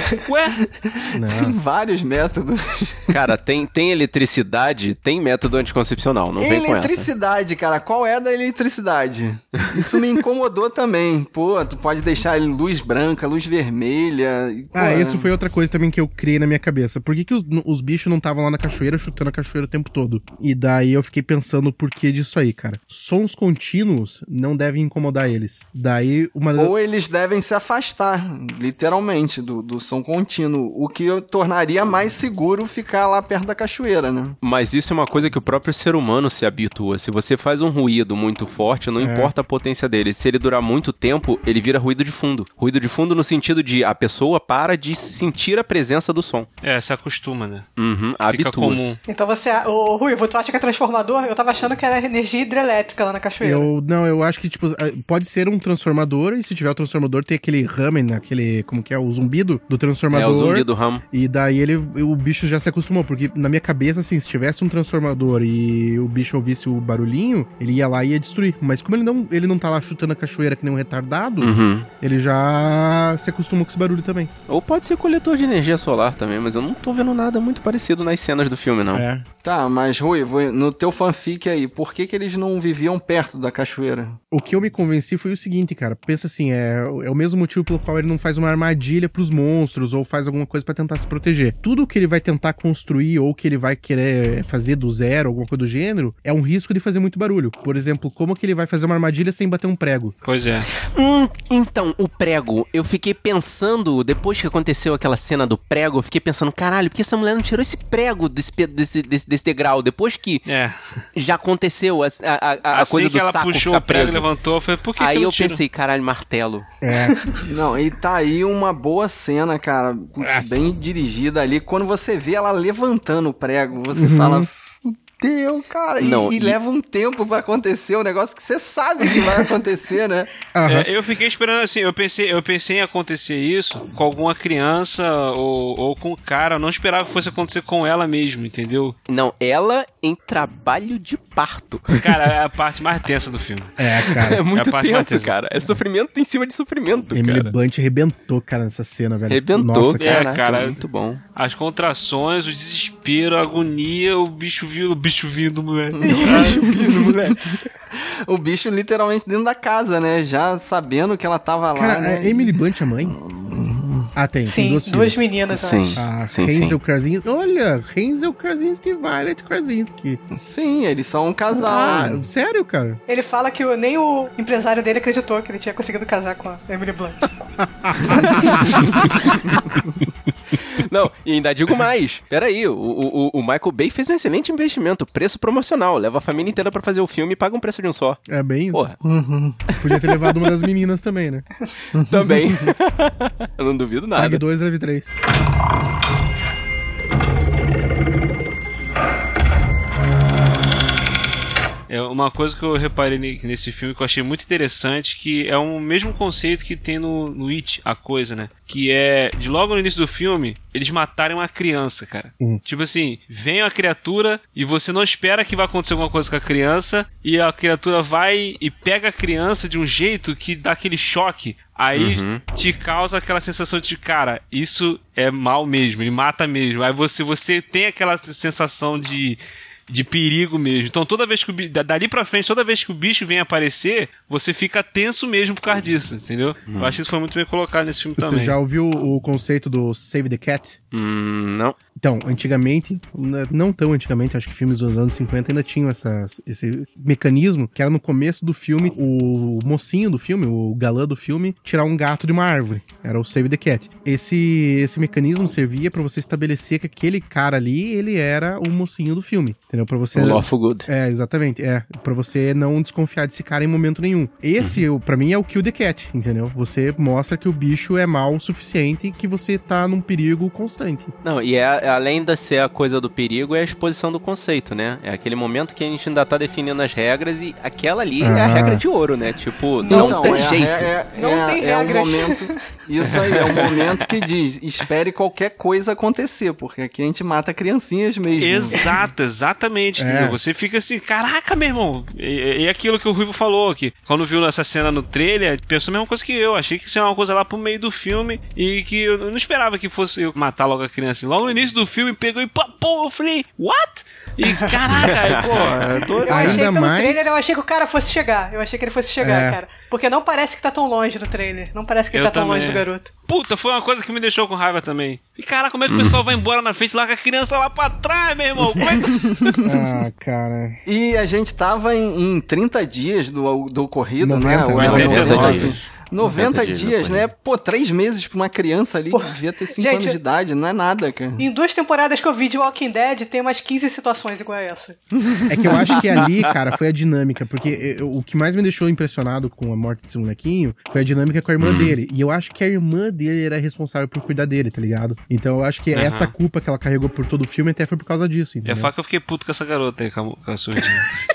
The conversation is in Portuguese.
Ué, Tem vários métodos. Cara, tem, tem eletricidade, tem método anticoncepcional. Não vem com essa. Eletricidade, cara. Qual é da eletricidade? Isso me incomodou também. Pô, tu pode deixar ele luz branca, luz vermelha. e, Ah, isso foi outra coisa também que eu criei na minha cabeça. Por que, que os- os bichos não estavam lá na cachoeira chutando a cachoeira o tempo todo. E daí eu fiquei pensando o porquê disso aí, cara. Sons contínuos não devem incomodar eles. Daí uma Ou eles devem se afastar, literalmente, do, do som contínuo, o que tornaria mais seguro ficar lá perto da cachoeira, né? Mas isso é uma coisa que o próprio ser humano se habitua. Se você faz um ruído muito forte, não importa a potência dele. Se ele durar muito tempo, ele vira ruído de fundo. Ruído de fundo no sentido de a pessoa para de sentir a presença do som. É, se acostuma, né? Uhum, Fica habitua. comum. Então você. Ô, Rui, tu acha que é transformador? Eu tava achando que era energia hidrelétrica lá na cachoeira. Eu, não, eu acho que, tipo, pode ser um transformador, e se tiver o transformador, tem aquele ramen, aquele, como que é, o zumbido do É transformador. o zumbi do ramo. E daí ele, o bicho já se acostumou, porque na minha cabeça, assim, se tivesse um transformador e o bicho ouvisse o barulhinho, ele ia lá e ia destruir. Mas como ele não, ele não tá lá chutando a cachoeira que nem um retardado, Uhum. ele já se acostumou com esse barulho também. Ou pode ser coletor de energia solar também, mas eu não tô vendo nada muito parecido nas cenas do filme, não. É. Tá, mas Rui, no teu fanfic aí, por que, que eles não viviam perto da cachoeira? O que eu me convenci foi o seguinte, cara. Pensa assim, é, é o mesmo motivo pelo qual ele não faz uma armadilha pros monstros ou faz alguma coisa pra tentar se proteger. Tudo que ele vai tentar construir ou que ele vai querer fazer do zero, alguma coisa do gênero, é um risco de fazer muito barulho. Por exemplo, como que ele vai fazer uma armadilha sem bater um prego? Pois é. Hum, então, o prego, eu fiquei pensando, depois que aconteceu aquela cena do prego, eu fiquei pensando, caralho, por que essa mulher não tirou esse prego desse, desse, desse, desse degrau? Depois que É. já aconteceu a, a, a- a assim coisa que do ela saco puxou ficar o prego e levantou, eu falei, por que, que Aí eu eu tiro? pensei, caralho, martelo. É. Não, e tá aí uma boa cena, cara, bem dirigida ali. Quando você vê ela levantando o prego, você fala. Fudeu, cara. E, Não, e e- leva um tempo pra acontecer um negócio que você sabe que vai acontecer, né? Aham. É, eu fiquei esperando assim, eu pensei, eu pensei em acontecer isso com alguma criança ou, ou com o cara, eu não esperava que fosse acontecer com ela mesmo, entendeu? Não, ela em trabalho de parto. Cara, é a parte mais tensa do filme. É, cara. É muito a parte mais tenso, tensa. cara. É sofrimento em cima de sofrimento, Emily cara. Blunt arrebentou, cara, nessa cena, velho. Arrebentou, Nossa, cara. É, cara. muito bom. As contrações, o desespero, a agonia, o bicho vindo, o bicho vindo, moleque. O bicho literalmente dentro da casa, né? Já sabendo que ela tava lá. Cara, né? é Emily Blunt a mãe? Ah, tem. tem Sim, duas, duas, filhas. meninas, eu Sim. acho. Ah, Sim, Hazel sim. Krasinski. Olha, Hazel Krasinski, Violet Krasinski. Sim, eles são um casal. Ah, né? sério, cara? Ele fala que o- nem o empresário dele acreditou que ele tinha conseguido casar com a Emily Blunt. Não, e ainda digo mais. Peraí, o, o, o Michael Bay fez um excelente investimento. Preço promocional. Leva a família inteira pra fazer o filme e paga um preço de um só. É bem isso. Porra. Podia ter levado uma das meninas também, né? Também. Eu não duvido Pague nada. 2, leve 3. É uma coisa que eu reparei ne- nesse filme que eu achei muito interessante, que é o mesmo conceito que tem no, no It, a coisa, né? Que é, de logo no início do filme, eles matarem uma criança, cara. Hum. Tipo assim, vem a criatura e você não espera que vai acontecer alguma coisa com a criança, e a criatura vai e pega a criança de um jeito que dá aquele choque. Aí te causa aquela sensação de, cara, isso é mal mesmo, ele mata mesmo. Aí você, você tem aquela sensação de de perigo mesmo. Então toda vez que o bi- da- dali pra frente, toda vez que o bicho vem aparecer, você fica tenso mesmo por causa disso, entendeu? Eu acho que isso foi muito bem colocado nesse filme Você também. já ouviu o conceito do Save the Cat? Hum, não. Então, antigamente, n- não tão antigamente, acho que filmes dos anos 50 ainda tinham essa, esse mecanismo, que era no começo do filme, o mocinho do filme, o galã do filme, tirar um gato de uma árvore. Era o Save the Cat. Esse, esse mecanismo servia pra você estabelecer que aquele cara ali, ele era o mocinho do filme. Entendeu? Pra você. O Lawful Good. É, exatamente. É, Pra você não desconfiar desse cara em momento nenhum. Esse, Uhum. o pra mim, é o Kill the Cat, entendeu? Você mostra que o bicho é mal o suficiente e que você tá num perigo constante. Não, e é, além de ser a coisa do perigo, é a exposição do conceito, né? É aquele momento que a gente ainda tá definindo as regras e aquela ali é a Ah. regra de ouro, né? Tipo, não, Então, tem é jeito. re- É, Não é- tem é um regras. momento. Isso aí, é um momento que diz: espere qualquer coisa acontecer, porque aqui a gente mata criancinhas mesmo. Exato, exatamente, É. Você fica assim, caraca, meu irmão. E, e aquilo que o Ruivo falou, que quando viu essa cena no trailer, pensou a mesma coisa que eu. Achei que isso era uma coisa lá pro meio do filme e que eu não esperava que fosse eu matar logo a criança. Logo no início do filme pegou e pô, eu falei, what? E caraca, pô, eu tô. Eu achei Ainda pelo mais- trailer, eu achei que o cara fosse chegar. Eu achei que ele fosse chegar, É. cara. Porque não parece que tá tão longe no trailer. Não parece que ele Eu tá tão também. longe do garoto. Puta, foi uma coisa que me deixou com raiva também. E caraca, como é que o pessoal vai embora na frente lá com a criança lá pra trás, meu irmão? Como é que. Ah, cara. E a gente tava em, em 30 dias do, do ocorrido, 90, né? Ou era 90 90 dias. Dias. 90 90 dias né? Pô, três meses pra uma criança ali que devia ter 5 gente, anos de idade, não é nada, cara. Em duas temporadas que eu vi de Walking Dead, tem umas 15 situações igual a essa. É que eu acho que ali, cara, foi a dinâmica, porque eu- o que mais me deixou impressionado com a morte desse molequinho foi a dinâmica com a irmã dele. E eu acho que a irmã dele era responsável por cuidar dele, tá ligado? Então eu acho que essa culpa que ela carregou por todo o filme até foi por causa disso, É entendeu? fato que eu fiquei puto com essa garota aí, com a, com a surdinha.